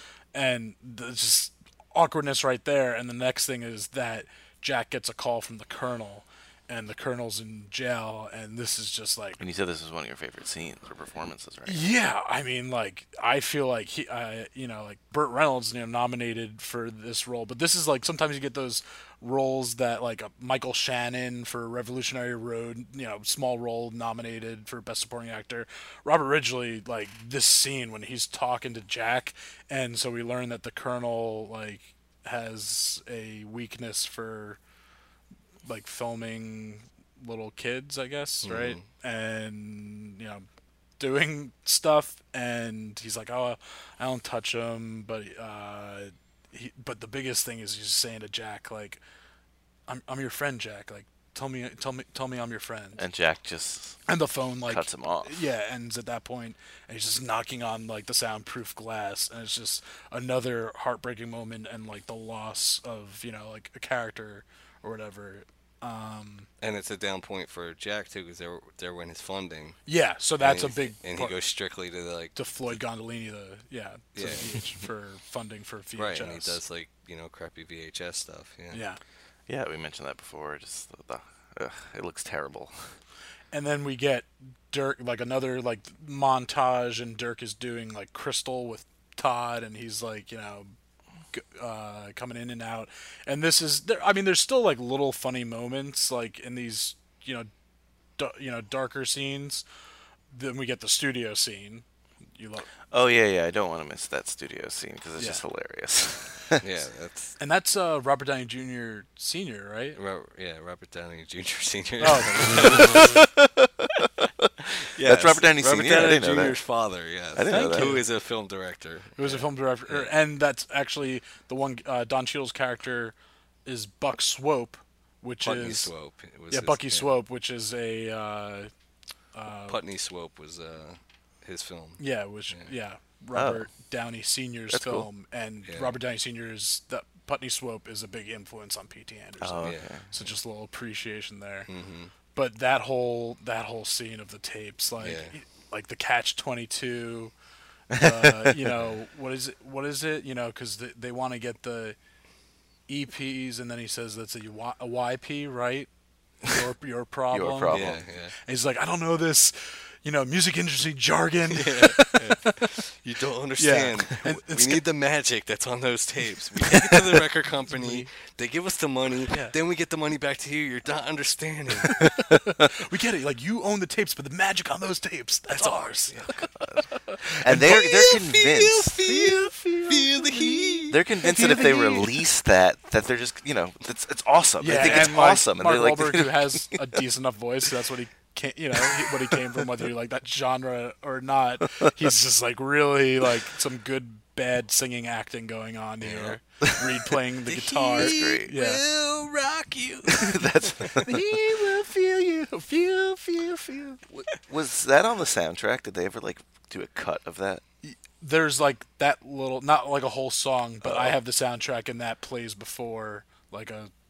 and the, just awkwardness right there. And the next thing is that Jack gets a call from the colonel, and the colonel's in jail, and this is just like. And you said this was one of your favorite scenes or performances, right? Yeah, I mean, like I feel like he, uh, you know, like Burt Reynolds, you know, nominated for this role, but this is like sometimes you get those roles that like a Michael Shannon for Revolutionary Road, you know, small role nominated for Best Supporting Actor. Robert Ridgely, like this scene when he's talking to Jack, and so we learn that the Colonel like has a weakness for like filming little kids, I guess, Mm-hmm. right? And you know, doing stuff, and he's like, "Oh, I don't touch him," but uh, he, but the biggest thing is he's saying to Jack, like, "I'm I'm your friend, Jack. Like, tell me, tell me, tell me, I'm your friend." And Jack just And the phone like cuts him off. Yeah, ends at that point, and he's just knocking on like the soundproof glass, and it's just another heartbreaking moment, and like the loss of you know like a character or whatever. Um, And it's a down point for Jack too, because they're they're when his funding. Yeah, so that's And a he- big And part. he goes strictly to the, like to Floyd Gondolini, the yeah, to Yeah. VH for funding for VHS. right, and he does like you know crappy VHS stuff. Yeah. Yeah. Yeah, we mentioned that before. Just the, the ugh, it looks terrible. and then we get Dirk like another like montage, and Dirk is doing like Crystal with Todd, and he's like you know g- uh, coming in and out, and this is there. I mean, there's still like little funny moments like in these you know d- you know darker scenes. Then we get the studio scene. You love. Oh yeah, yeah. I don't want to miss that studio scene because it's Yeah. just hilarious. yeah, that's And that's uh, Robert Downey Jr. Senior, right? Robert, yeah, Robert Downey Jr. Senior. Oh. That's Robert Downey Robert Sr., I Downey didn't know that. Jr.'s father. Yes, I didn't know Thank that. you. Who is a film director? It was a film director, er, and that's actually the one uh, Don Cheadle's character is Buck Swope, which Putney is Swope was yeah, his- Bucky yeah. Swope, which is a uh, uh, Putney Swope was uh, his film. yeah, which yeah, Oh. Robert Downey Senior's That's cool. film, and Yeah. Robert Downey Senior is that Putney Swope is a big influence on P.T. Anderson. Oh, okay. So just a little appreciation there. Mm-hmm. Mhm. But that whole that whole scene of the tapes, like Yeah. like the catch twenty two, uh, you know what is it? What is it? You know because they, they want to get the EPs, and then he says that's a, Y- a YP, right? Your your problem. problem. Yeah, yeah. And he's like, I don't know this. You know, music industry jargon. You don't Yeah. understand. And we it's- need the magic that's on those tapes. We take it to the record company. They give us the money. Then we get the money back to you. You're not understanding. we get it. Like you own the tapes, but the magic on those tapes, that's, ours. And they're they're Feel, convinced. Feel, feel, feel the heat. They're convinced that if they Feel the heat. release that, that they're just you know, it's it's awesome. Yeah, they think and it's like, awesome, and Mark they're like, Wahlberg, who has a decent enough voice, so that's what he came, you know, he- what he came from, whether you like that genre or not. He's just like really like some good bad singing acting going on here. Reed playing the, guitar. heat That's great. Yeah. will rock you. That's he will feel you. Feel, feel, feel. was that on the soundtrack? Did they ever like do a cut of that? Uh-huh. There's like that little, not like a whole song, but I have the soundtrack and that plays before like a